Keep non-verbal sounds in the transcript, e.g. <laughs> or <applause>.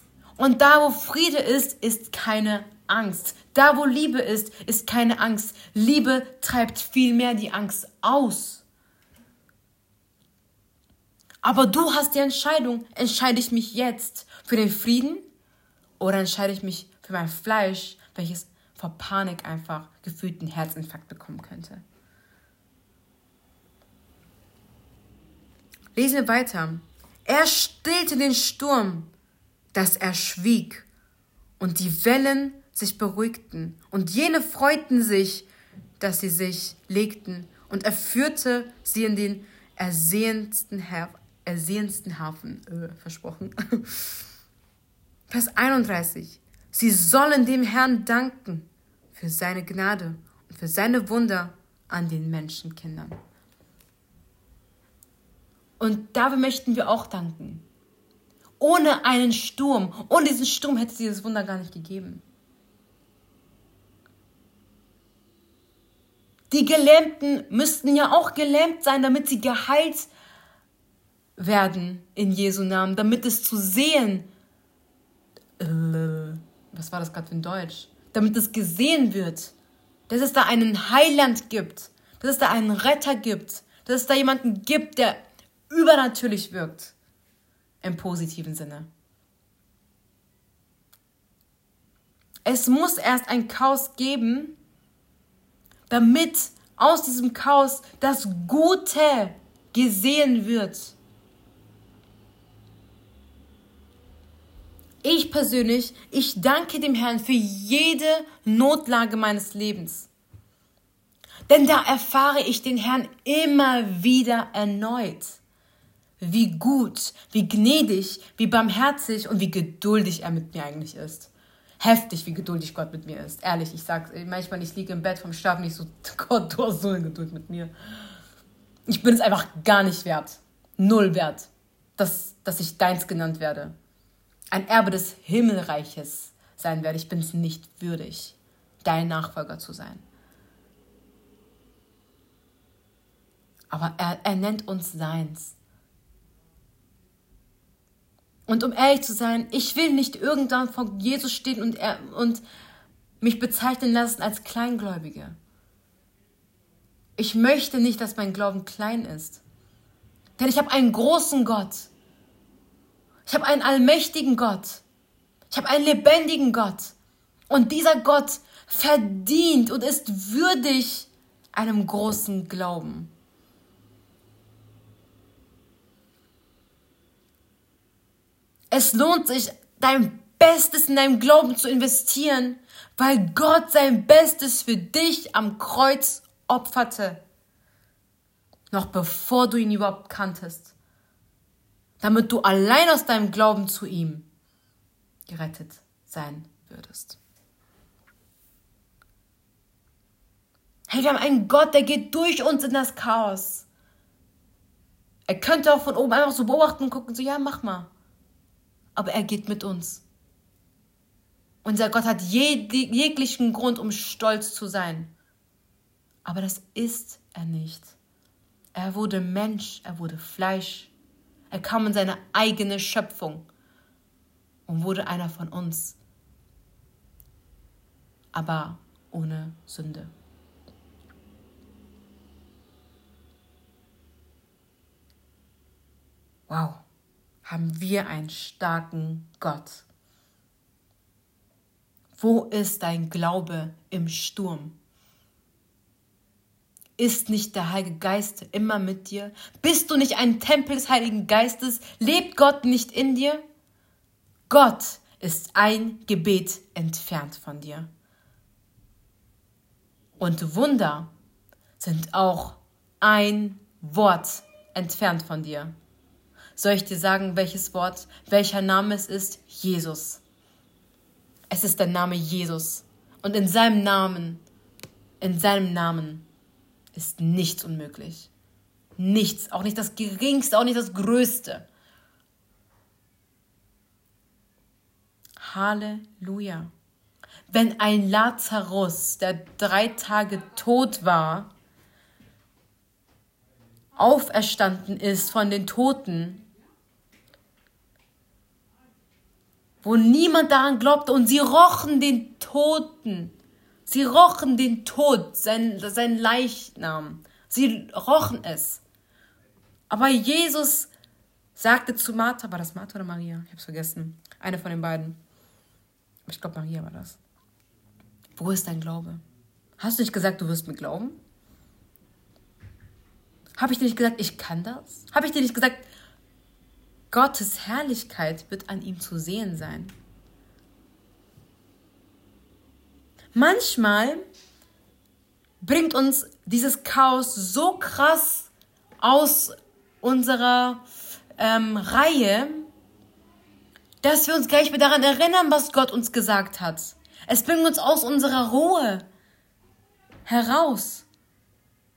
Und da, wo Friede ist, ist keine Angst. Da, wo Liebe ist, ist keine Angst. Liebe treibt vielmehr die Angst aus. Aber du hast die Entscheidung, entscheide ich mich jetzt für den Frieden oder entscheide ich mich für mein Fleisch, welches vor Panik einfach gefühlt einen Herzinfarkt bekommen könnte. Lesen wir weiter. Er stillte den Sturm, dass er schwieg und die Wellen sich beruhigten und jene freuten sich, dass sie sich legten und er führte sie in den ersehnendsten ersehnendsten Hafen äh, versprochen. <laughs> Vers 31. Sie sollen dem Herrn danken für seine Gnade und für seine Wunder an den Menschenkindern. Und dafür möchten wir auch danken. Ohne einen Sturm, ohne diesen Sturm hätte es dieses Wunder gar nicht gegeben. Die Gelähmten müssten ja auch gelähmt sein, damit sie geheilt werden in Jesu Namen, damit es zu sehen. Äh, was war das gerade für ein Deutsch? Damit es gesehen wird, dass es da einen Heiland gibt, dass es da einen Retter gibt, dass es da jemanden gibt, der übernatürlich wirkt. Im positiven Sinne. Es muss erst ein Chaos geben, damit aus diesem Chaos das Gute gesehen wird. Ich persönlich, ich danke dem Herrn für jede Notlage meines Lebens. Denn da erfahre ich den Herrn immer wieder erneut. Wie gut, wie gnädig, wie barmherzig und wie geduldig er mit mir eigentlich ist. Heftig, wie geduldig Gott mit mir ist. Ehrlich, ich sag's manchmal, ich liege im Bett vom Schlafen, ich so, <laughs> Gott, du hast so eine Geduld mit mir. Ich bin es einfach gar nicht wert. Null wert, dass, dass ich deins genannt werde ein Erbe des Himmelreiches sein werde. Ich bin es nicht würdig, dein Nachfolger zu sein. Aber er, er nennt uns seins. Und um ehrlich zu sein, ich will nicht irgendwann vor Jesus stehen und, er, und mich bezeichnen lassen als Kleingläubige. Ich möchte nicht, dass mein Glauben klein ist. Denn ich habe einen großen Gott. Ich habe einen allmächtigen Gott. Ich habe einen lebendigen Gott. Und dieser Gott verdient und ist würdig einem großen Glauben. Es lohnt sich, dein Bestes in deinem Glauben zu investieren, weil Gott sein Bestes für dich am Kreuz opferte. Noch bevor du ihn überhaupt kanntest damit du allein aus deinem Glauben zu ihm gerettet sein würdest. Hey, wir haben einen Gott, der geht durch uns in das Chaos. Er könnte auch von oben einfach so beobachten und gucken, so, ja, mach mal. Aber er geht mit uns. Unser Gott hat jeglichen Grund, um stolz zu sein. Aber das ist er nicht. Er wurde Mensch, er wurde Fleisch. Er kam in seine eigene Schöpfung und wurde einer von uns, aber ohne Sünde. Wow, haben wir einen starken Gott. Wo ist dein Glaube im Sturm? Ist nicht der Heilige Geist immer mit dir? Bist du nicht ein Tempel des Heiligen Geistes? Lebt Gott nicht in dir? Gott ist ein Gebet entfernt von dir. Und Wunder sind auch ein Wort entfernt von dir. Soll ich dir sagen, welches Wort, welcher Name es ist? Jesus. Es ist der Name Jesus. Und in seinem Namen, in seinem Namen ist nichts unmöglich. Nichts, auch nicht das Geringste, auch nicht das Größte. Halleluja. Wenn ein Lazarus, der drei Tage tot war, auferstanden ist von den Toten, wo niemand daran glaubte und sie rochen den Toten, Sie rochen den Tod, sein, sein Leichnam. Sie rochen es. Aber Jesus sagte zu Martha, war das Martha oder Maria? Ich habe es vergessen. Eine von den beiden. Ich glaube, Maria war das. Wo ist dein Glaube? Hast du nicht gesagt, du wirst mir glauben? Habe ich dir nicht gesagt, ich kann das? Habe ich dir nicht gesagt, Gottes Herrlichkeit wird an ihm zu sehen sein? Manchmal bringt uns dieses Chaos so krass aus unserer ähm, Reihe, dass wir uns nicht mehr daran erinnern, was Gott uns gesagt hat. Es bringt uns aus unserer Ruhe heraus.